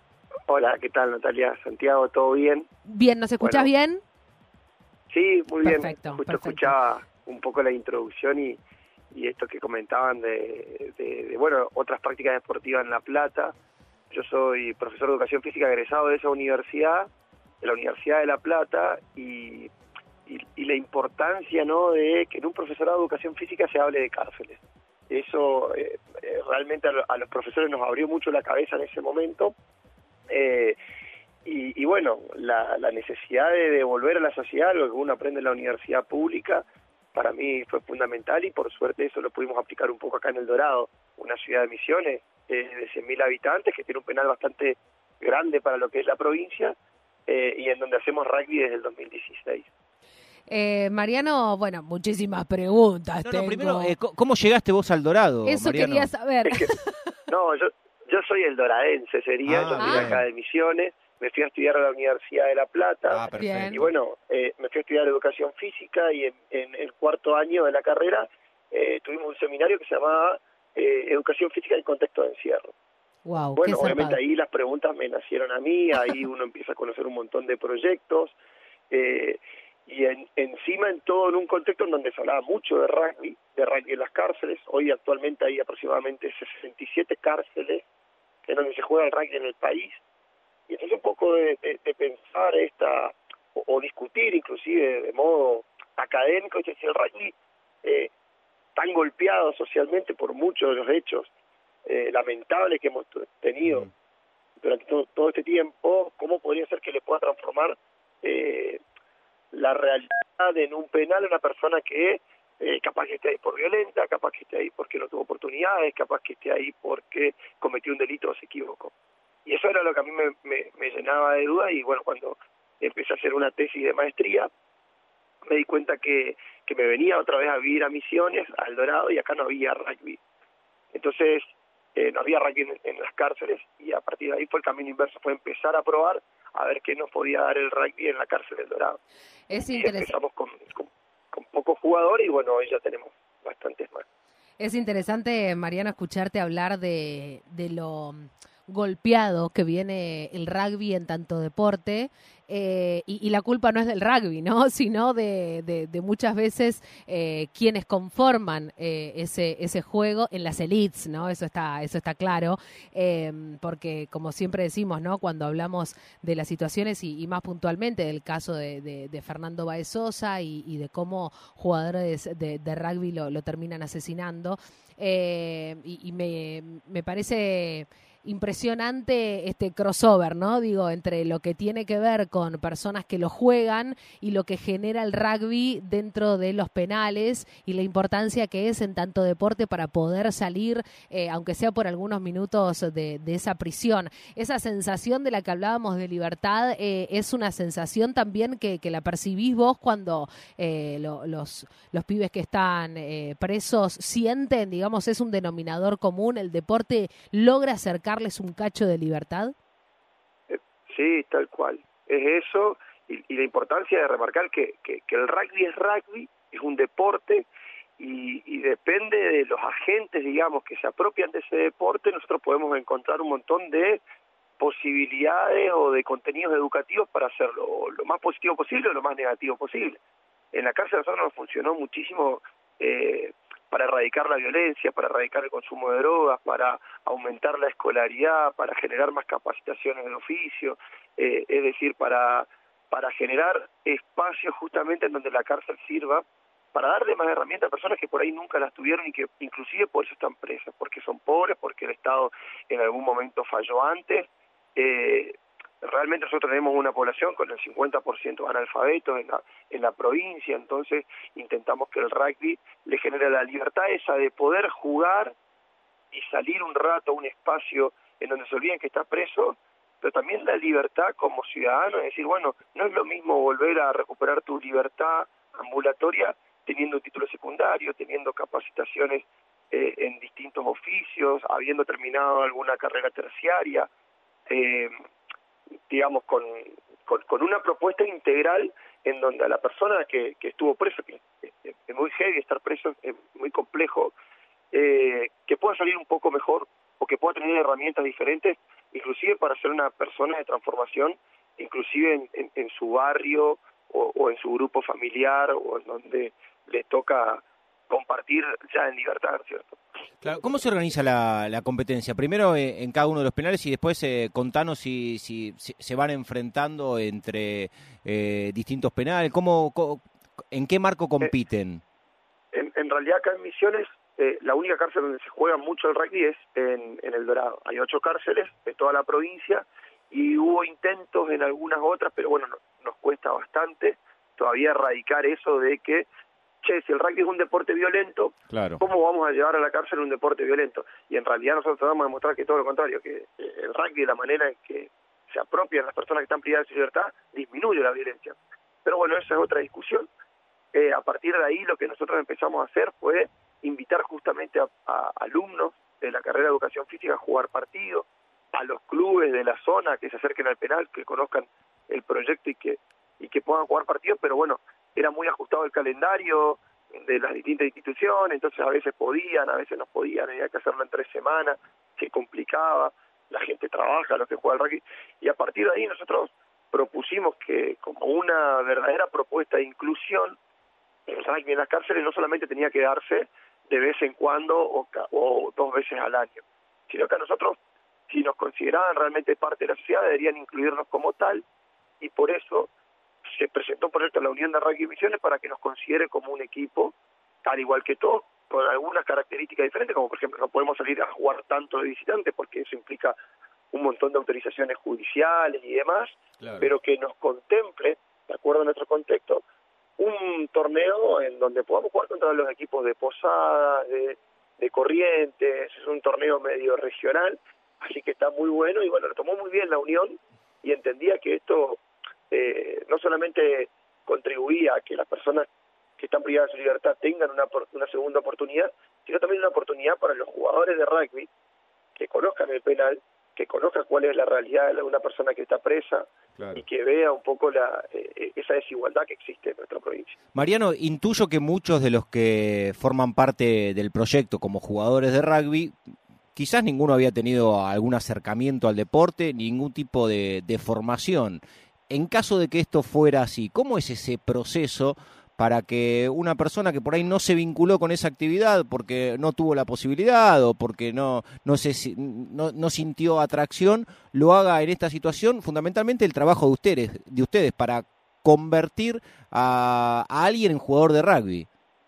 Hola, ¿qué tal, Natalia? Santiago, ¿todo bien? Bien, ¿nos escuchas bien? Sí, muy bien. Justo escuchaba un poco la introducción y, y esto que comentaban de, de, bueno, otras prácticas deportivas en La Plata. Yo soy profesor de educación física egresado de esa universidad, de la Universidad de La Plata, y, y, la importancia ¿no? de que en un profesorado de educación física se hable de cárceles. Eso eh, eh, realmente a, los profesores nos abrió mucho la cabeza en ese momento. Eh, y, y, bueno, la, la necesidad de devolver a la sociedad lo que uno aprende en la universidad pública, para mí fue fundamental y por suerte eso lo pudimos aplicar un poco acá en El Dorado, una ciudad de Misiones eh, de 100.000 habitantes que tiene un penal bastante grande para lo que es la provincia eh, y en donde hacemos rugby desde el 2016. Eh, Mariano, bueno, muchísimas preguntas. No, primero, eh, ¿cómo llegaste vos al Dorado? Eso quería saber. no, yo, yo soy el doradense, sería, yo soy acá de Misiones me fui a estudiar a la Universidad de La Plata. Ah, y bueno, eh, me fui a estudiar educación física y en, el cuarto año de la carrera eh, tuvimos un seminario que se llamaba eh, Educación Física en Contexto de Encierro. Wow, bueno, obviamente ahí las preguntas me nacieron a mí, ahí uno empieza a conocer un montón de proyectos y encima en todo en un contexto en donde se hablaba mucho de rugby, de rugby en las cárceles, hoy actualmente hay aproximadamente 67 cárceles en donde se juega el rugby en el país y entonces un poco de, pensar esta, o, discutir inclusive de modo académico, es el rugby eh, tan golpeado socialmente por muchos de los hechos eh, lamentables que hemos tenido mm. durante todo, este tiempo, ¿cómo podría ser que le pueda transformar eh, la realidad en un penal a una persona que eh, capaz que esté ahí por violenta, capaz que esté ahí porque no tuvo oportunidades, capaz que esté ahí porque cometió un delito o se equivocó? Y eso era lo que a mí me, me, llenaba de dudas y bueno, cuando empecé a hacer una tesis de maestría, me di cuenta que, que me venía otra vez a vivir a Misiones, al Dorado, y acá no había rugby. Entonces, eh, no había rugby en, las cárceles y a partir de ahí fue el camino inverso, fue empezar a probar a ver qué nos podía dar el rugby en la cárcel del Dorado. Es interesante. Empezamos con, con, con pocos jugadores y bueno, hoy ya tenemos bastantes más. Es interesante, Mariano, escucharte hablar de, de lo golpeado que viene el rugby en tanto deporte eh, y, la culpa no es del rugby, ¿no? Sino de, de, muchas veces eh, quienes conforman eh, ese, ese juego en las elites, ¿no? Eso está, eso está claro, porque como siempre decimos, ¿no? Cuando hablamos de las situaciones y, más puntualmente del caso de, Fernando Baezosa y, y, de cómo jugadores de, rugby lo, lo, terminan asesinando, y, me, me parece impresionante este crossover, ¿no? Digo, entre lo que tiene que ver con personas que lo juegan y lo que genera el rugby dentro de los penales y la importancia que es en tanto deporte para poder salir, eh, aunque sea por algunos minutos, de, esa prisión. Esa sensación de la que hablábamos de libertad eh, es una sensación también que, la percibís vos cuando eh, los, los pibes que están presos sienten, digamos, es un denominador común, el deporte logra acercar un cacho de libertad? Sí, tal cual. Es eso y, la importancia de remarcar que, que, el rugby es rugby, es un deporte y, y, depende de los agentes, digamos, que se apropian de ese deporte, nosotros podemos encontrar un montón de posibilidades o de contenidos educativos para hacerlo lo más positivo posible o lo más negativo posible. En la cárcel nosotros nos funcionó muchísimo eh, para erradicar la violencia, para erradicar el consumo de drogas, para aumentar la escolaridad, para generar más capacitaciones de oficio, eh, es decir, para, para generar espacios justamente en donde la cárcel sirva para darle más herramientas a personas que por ahí nunca las tuvieron y que inclusive por eso están presas, porque son pobres, porque el Estado en algún momento falló antes, eh, realmente nosotros tenemos una población con el 50% analfabetos en la, en la provincia, entonces intentamos que el rugby le genere la libertad esa de poder jugar y salir un rato a un espacio en donde se olviden que está preso, pero también la libertad como ciudadano, es decir, bueno, no es lo mismo volver a recuperar tu libertad ambulatoria teniendo un título secundario, teniendo capacitaciones eh, en distintos oficios, habiendo terminado alguna carrera terciaria, eh, digamos, con, con, una propuesta integral en donde a la persona que, que estuvo preso, que es muy heavy estar preso, es muy complejo, eh, que pueda salir un poco mejor o que pueda tener herramientas diferentes, inclusive para ser una persona de transformación, inclusive en, en, su barrio o, o, en su grupo familiar o en donde le toca compartir ya en libertad, ¿cierto? Claro, ¿cómo se organiza la, la competencia? Primero eh, en cada uno de los penales y después eh, contanos si, si, se van enfrentando entre eh, distintos penales. ¿Cómo, ¿En qué marco compiten? En, en, realidad acá en Misiones la única cárcel donde se juega mucho el rugby es en, en El Dorado. Hay ocho cárceles de toda la provincia y hubo intentos en algunas otras, pero bueno, nos cuesta bastante todavía erradicar eso de que che, si el rugby es un deporte violento, ¿cómo vamos a llevar a la cárcel un deporte violento? Y en realidad nosotros tratamos de demostrar que todo lo contrario, que eh, el rugby, la manera en que se apropian las personas que están privadas de su libertad, disminuye la violencia. Pero bueno, esa es otra discusión. Eh, a partir de ahí lo que nosotros empezamos a hacer fue invitar justamente a, alumnos de la carrera de educación física a jugar partidos, a los clubes de la zona que se acerquen al penal, que conozcan el proyecto y que y que puedan jugar partidos, pero bueno, era muy ajustado el calendario de las distintas instituciones, entonces a veces podían, a veces no podían, había que hacerlo en tres semanas, se complicaba, la gente trabaja, los que juega el rugby, y a partir de ahí nosotros propusimos que como una verdadera propuesta de inclusión, el rugby en las cárceles no solamente tenía que darse de vez en cuando o, o dos veces al año, sino que a nosotros, si nos consideraban realmente parte de la sociedad, deberían incluirnos como tal, y por eso se presentó proyecto en la Unión de Rugby Misiones para que nos considere como un equipo, al igual que todos, con algunas características diferentes, como por ejemplo no podemos salir a jugar tanto de visitantes porque eso implica un montón de autorizaciones judiciales y demás, pero que nos contemple, de acuerdo a nuestro contexto, un torneo en donde podamos jugar contra los equipos de Posadas, de, de Corrientes, es un torneo medio regional, así que está muy bueno y bueno, lo tomó muy bien la Unión y entendía que esto eh, no solamente contribuía a que las personas que están privadas de su libertad tengan una, una segunda oportunidad, sino también una oportunidad para los jugadores de rugby que conozcan el penal, que conozcan cuál es la realidad de una persona que está presa y que vea un poco la, eh, esa desigualdad que existe en nuestra provincia. Mariano, intuyo que muchos de los que forman parte del proyecto como jugadores de rugby quizás ninguno había tenido algún acercamiento al deporte, ningún tipo de, de formación. En caso de que esto fuera así, ¿cómo es ese proceso para que una persona que por ahí no se vinculó con esa actividad porque no tuvo la posibilidad o porque no, no, se, no, sintió atracción, lo haga en esta situación? Fundamentalmente el trabajo de ustedes, de ustedes para convertir a, alguien en jugador de rugby.